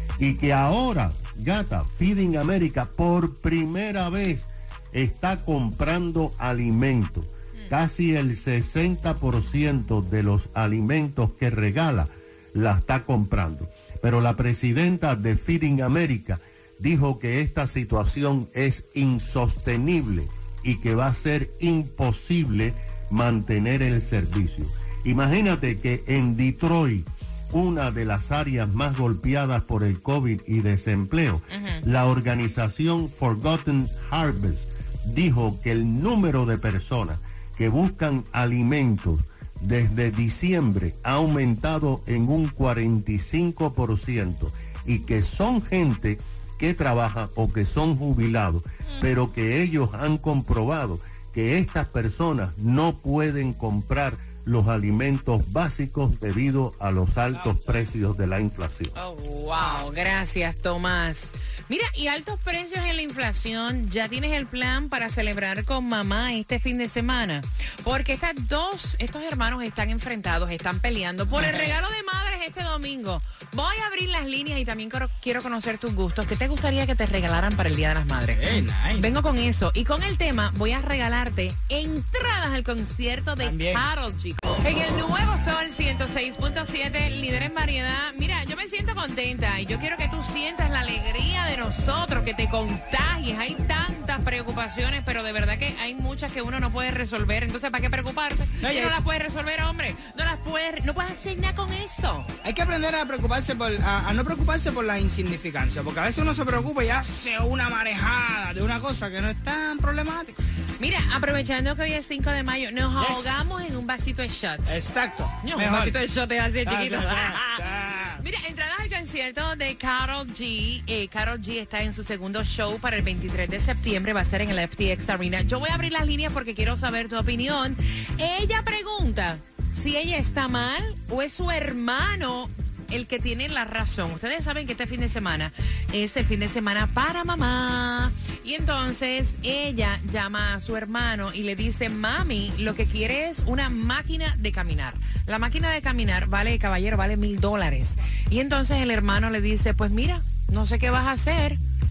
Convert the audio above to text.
Y que ahora, gata, Feeding America por primera vez está comprando alimentos. Casi el 60% de los alimentos que regala la está comprando. Pero la presidenta de Feeding America dijo que esta situación es insostenible y que va a ser imposible mantener el servicio. Imagínate que en Detroit, una de las áreas más golpeadas por el COVID y desempleo, la organización Forgotten Harvest dijo que el número de personas que buscan alimentos desde diciembre ha aumentado en un 45% y que son gente que trabaja o que son jubilados, pero que ellos han comprobado que estas personas no pueden comprar los alimentos básicos debido a los altos precios de la inflación. Oh, wow, gracias Tomás. Mira, y altos precios en la inflación, ¿ya tienes el plan para celebrar con mamá este fin de semana? Porque estas dos, estos hermanos están enfrentados, están peleando por el regalo de madres este domingo. Voy a abrir las líneas y también quiero, conocer tus gustos. ¿Qué te gustaría que te regalaran para el Día de las Madres? Hey, nice. Vengo con eso. Y con el tema, voy a regalarte entradas al concierto de También. Carol, chicos. En el nuevo Sol 106.7, líder en variedad. Mira, yo me siento contenta y yo quiero que tú sientas la alegría de nosotros, que te contagies. Hay tantas preocupaciones, pero de verdad que hay muchas que uno no puede resolver. Entonces, ¿para qué preocuparte? No, Si las puedes resolver, hombre. No las puedes, no puedes hacer nada con eso. Hay que aprender a preocuparse por, a, a no preocuparse por la insignificancia, porque a veces uno se preocupa y hace una marejada de una cosa que no es tan problemática. Mira, aprovechando que hoy es 5 de mayo, nos Yes. ahogamos en un vasito de shots. Exacto. No, un vasito de shots es así de Ah, chiquito. Mira, entradas al concierto de Carol G. Eh, Carol G está en su segundo show para el 23 de septiembre. Va a ser en el FTX Arena. Yo voy a abrir las líneas porque quiero saber tu opinión. Ella pregunta si ella está mal o es su hermano el que tiene la razón. Ustedes saben que este fin de semana es el fin de semana para mamá. Y entonces ella llama a su hermano y le dice, mami, lo que quiere es una máquina de caminar. La máquina de caminar vale, caballero, vale mil dólares. Y entonces el hermano le dice, pues mira, no sé qué vas a hacer.